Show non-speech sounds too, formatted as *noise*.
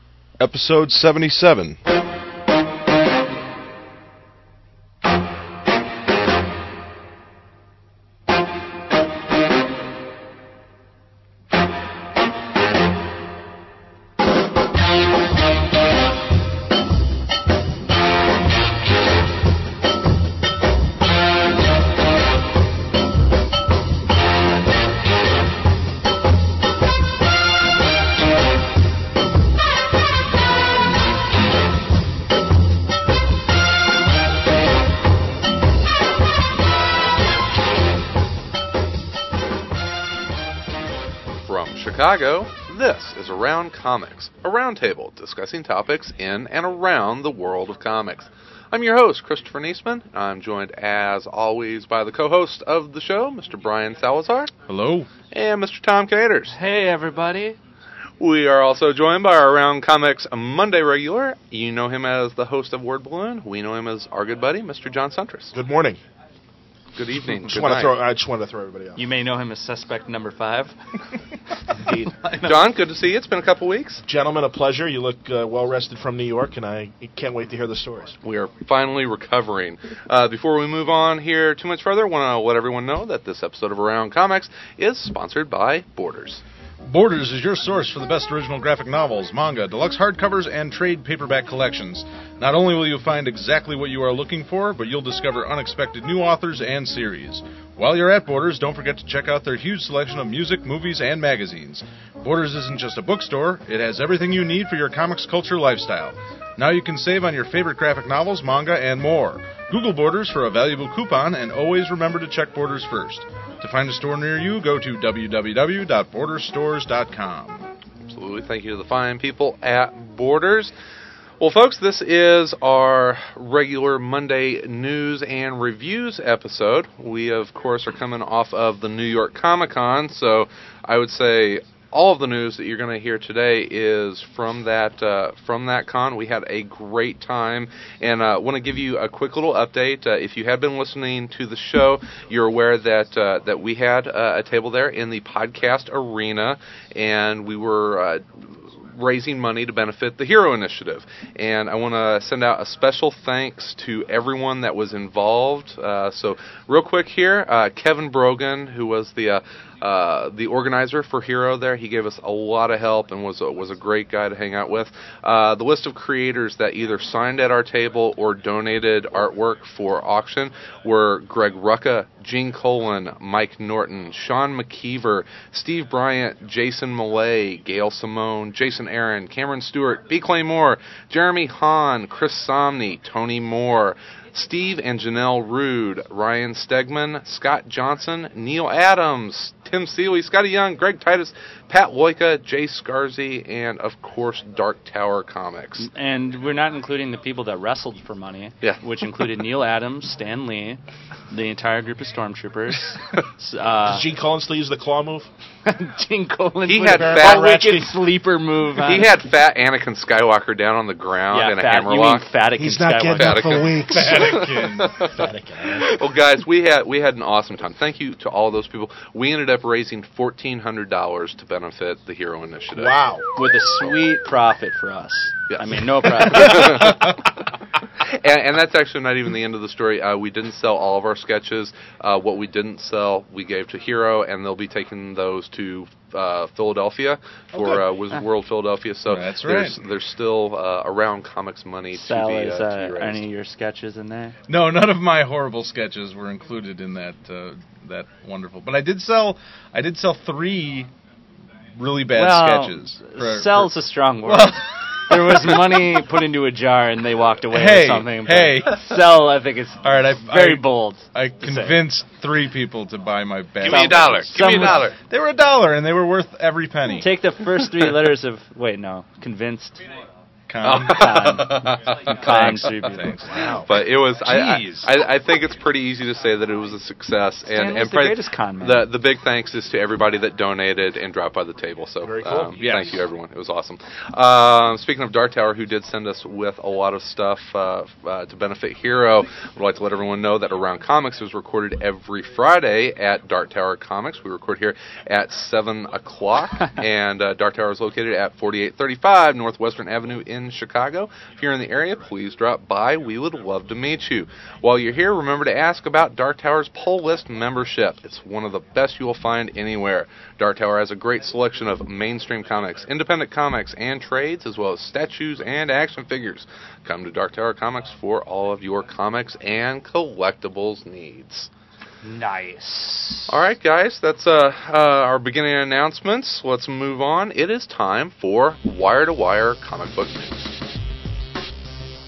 Episode 77. From Chicago, this is Around Comics, a roundtable discussing topics in and around the world of comics. I'm your host, Christopher Niesman. and I'm joined, as always, by the co host of the show, Mr. Brian Salazar, Hello. and Mr. Tom Caters. Hey everybody. We are also joined by our Around Comics Monday regular. You know him as the host of Word Balloon. We know him as our good buddy, Mr. John Suntress. Good morning. Good evening. Just good want to night. throw. I just wanted to throw everybody out. You may know him as suspect number *laughs* five. Indeed, John, good to see you. It's been a couple weeks. gentlemen, a pleasure. You look uh, well rested from New York, and I can't wait to hear the stories. We are finally recovering. Uh, before we move on here too much further, want to let everyone know that this episode of Around Comics is sponsored by Borders. Borders is your source for the best original graphic novels, manga, deluxe hardcovers, and trade paperback collections. Not only will you find exactly what you are looking for, but you'll discover unexpected new authors and series. While you're at Borders, don't forget to check out their huge selection of music, movies, and magazines. Borders isn't just a bookstore, it has everything you need for your comics culture lifestyle. Now you can save on your favorite graphic novels, manga, and more. Google Borders for a valuable coupon, and always remember to check Borders first. To find a store near you, go to www.borderstores.com. Absolutely. Thank you to the fine people at Borders. Well, folks, this is our regular Monday news and reviews episode. We, of course, are coming off of the New York Comic Con, so I would say all of the news that you're going to hear today is from that uh, from that con. We had a great time, and uh, want to give you a quick little update. Uh, if you have been listening to the show, you're aware that uh, that we had uh, a table there in the podcast arena, and we were. Uh, raising money to benefit the Hero Initiative. And I want to send out a special thanks to everyone that was involved. Uh, so, real quick here, uh, Kevin Brogan, who was the uh, uh, the organizer for Hero there, he gave us a lot of help and was a, was a great guy to hang out with. Uh, the list of creators that either signed at our table or donated artwork for auction were Greg Rucka, Gene Colin, Mike Norton, Sean McKeever, Steve Bryant, Jason Millay, Gail Simone, Jason Aaron, Cameron Stewart, B. Clay Moore, Jeremy Hahn, Chris Somney, Tony Moore, Steve and Janelle Rude, Ryan Stegman, Scott Johnson, Neil Adams, Tim Seeley, Scotty Young, Greg Titus, Pat Loika, Jay Scarzy, and of course Dark Tower Comics. and we're not including the people that wrestled for money, Yeah. which included Neil Adams, Stan Lee, the entire group of *laughs* stormtroopers. s- uh, Does Gene Collins still use the claw move? Gene Colan He with had a fat- wicked sleeper move. On. He had fat Anakin Skywalker down on the ground yeah, in a fat, hammerlock. You mean Fatican Skywalker. getting up for Vatican. weeks. *laughs* well, guys, we had we had an awesome time. Thank you to all those people. We ended up raising fourteen hundred dollars to benefit the Hero Initiative. Wow. with a sweet profit for us. Yes. I *laughs* mean, no profit. and, and that's actually not even the end of the story. Uh, we didn't sell all of our sketches. Uh, what we didn't sell, we gave to Hero, and they'll be taking those to uh, Philadelphia for uh, Wizard World Philadelphia. So That's there's right. there's still uh, around comics money to be, Sal, is uh, to uh, be raised. any of your sketches in there? No, none of my horrible sketches were included in that uh, that wonderful. But I did sell I did sell three really bad well, sketches. for- Sell's for- a strong word. *laughs* Well, there was money put into a jar and they walked away Hey, or something. but hey. sell I think it's all right, I, very I, bold. I convinced three people to buy my bad. Give me a dollar. Give me a Some- dollar. They were a dollar, and they were worth every penny. Take the first three letters of wait no convinced *laughs* Con. Con Super. Thanks. Wow. But it was. I, I- Jeez. I, I think it's pretty easy to say that it was a success. and Stanley's and the pre- greatest con man. The the big thanks is to everybody that donated and dropped by the table. So Very cool. um, Yes. thank you everyone. It was awesome. Um, speaking of Dark Tower, who did send us with a lot of stuff uh, uh, to benefit Hero, would like to let everyone know that Around Comics is recorded every Friday at Dark Tower Comics. We record here at seven o'clock, *laughs* and uh, Dark Tower is located at forty eight thirty five Northwestern Avenue in Chicago. If you're in the area, please drop by. We would love to meet you. While you're here, remember to ask about Dark Tower's poll list membership. It's one of the best you'll find anywhere. Dark Tower has a great selection of mainstream comics, independent comics, and trades, as well as statues and action figures. Come to Dark Tower Comics for all of your comics and collectibles needs. Nice. All right, guys, that's uh, uh, our beginning announcements. Let's move on. It is time for Wire to Wire comic book news.